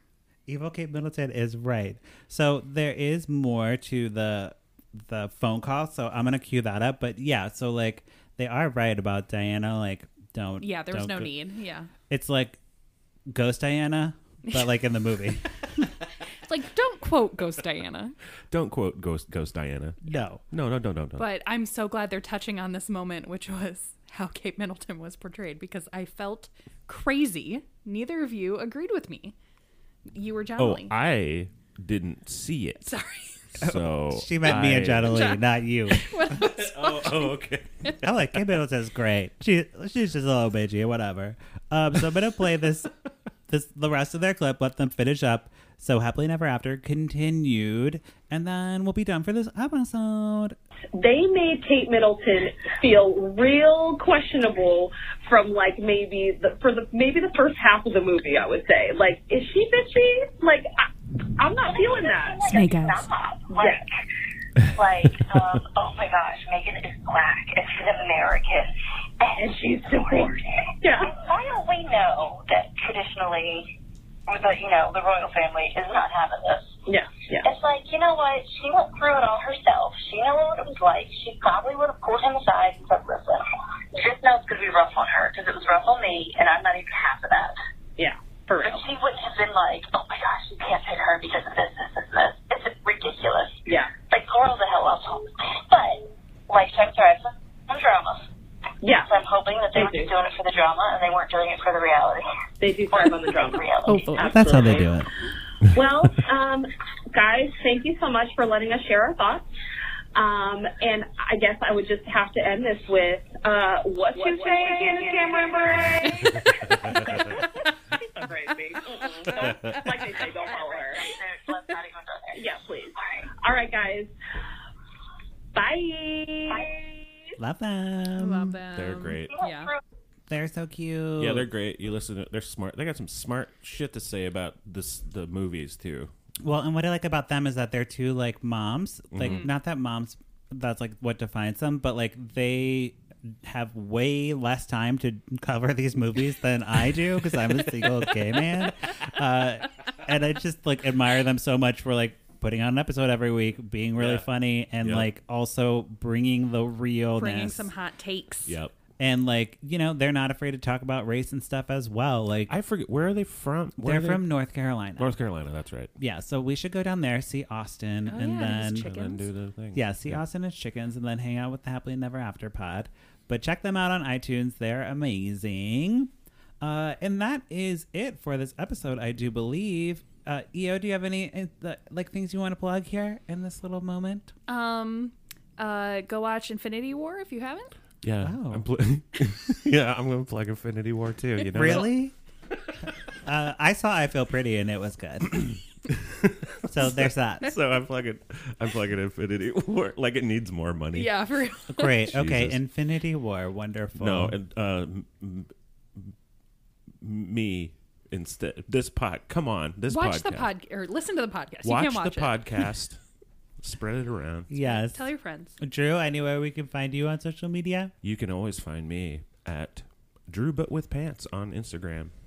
Evil Kate Middleton is right. So there is more to the the phone call. So I'm gonna cue that up. But yeah, so like they are right about Diana. Like don't. Yeah, there was don't no go- need. Yeah. It's like Ghost Diana, but like in the movie. It's like, don't quote Ghost Diana. Don't quote Ghost Ghost Diana. no. No no no no no. But I'm so glad they're touching on this moment, which was how Kate Middleton was portrayed, because I felt crazy. Neither of you agreed with me. You were oh jowling. I didn't see it. Sorry. So She meant me and I- John Lee, not you. Oh, oh okay. I like Kate Middleton's great. She she's just a little bitchy, whatever. Um, so I'm gonna play this this the rest of their clip. Let them finish up. So happily never after continued, and then we'll be done for this episode. they made Kate Middleton feel real questionable from like maybe the for the maybe the first half of the movie. I would say like is she bitchy? Like I, I'm not feeling that. Snake eyes. Stop. Like, like um, oh my gosh, Megan is black and she's American and she's divorced. Yeah. Why don't we know that traditionally, or the, you know, the royal family is not having this? Yeah, yeah. It's like, you know what? She went through it all herself. She knew what it was like. She probably would have pulled him aside and said, listen, just know it's going to be rough on her because it was rough on me and I'm not even half of that. Yeah, for But real. she wouldn't have been like, oh my gosh, you can't pick her because of this, this, this, and this. It's ridiculous. Yeah. Like, girl the hell up. But, Lifetime thrives on drama. Yeah, So I'm hoping that they They were just do. doing it for the drama and they weren't doing it for the reality. they do thrive on the drama. Reality. Hopefully. That's how they do it. Well, um, guys, thank you so much for letting us share our thoughts. Um, and I guess I would just have to end this with uh, what, you say again, Cameron Bray? Crazy. Mm-mm. Don't- Like they say, don't follow her. Let's not even go there. Yeah, please. All right, guys. Bye. Love them. Love them. They're great. Yeah. They're so cute. Yeah, they're great. You listen to, they're smart. They got some smart shit to say about this the movies too. Well, and what I like about them is that they're two like moms. Like Mm-hmm. not that moms that's like what defines them, but like they have way less time to cover these movies than I do because I'm a single gay man. Uh, and I just like admire them so much for like putting on an episode every week, being really Yeah. funny, and Yep. like also bringing the realness Bringing some hot takes. Yep. and like you know they're not afraid to talk about race and stuff as well. Like I forget where are they from? Where they're are they- from North Carolina. North Carolina. That's right. yeah, so we should go down there, see Austin, Oh, and yeah, then these And then do the thing. yeah, see Austin and Chickens, and then hang out with the Happily Never After pod. But check them out on iTunes; they're amazing. Uh, and that is it for this episode, I do believe. Uh, Eo, do you have any uh, the- like things you want to plug here in this little moment? Um, uh, go watch Infinity War if you haven't. Yeah. Oh. Wow. I'm pl- yeah, I'm gonna plug Infinity War too. You know. really? uh, I saw I Feel Pretty, and it was good. So there's that. So I'm plugging, I'm plugging Infinity War. Like it needs more money. Yeah, for real. Great. Okay. Jesus. Infinity War. Wonderful. No, and uh, m- m- m- me instead. This pod. Come on, this Watch podcast. the pod or listen to the podcast. Watch you can watch the it. podcast. Spread it around. Yes. Tell your friends. Drew, anywhere we can find you on social media? You can always find me at Drew But With Pants on Instagram.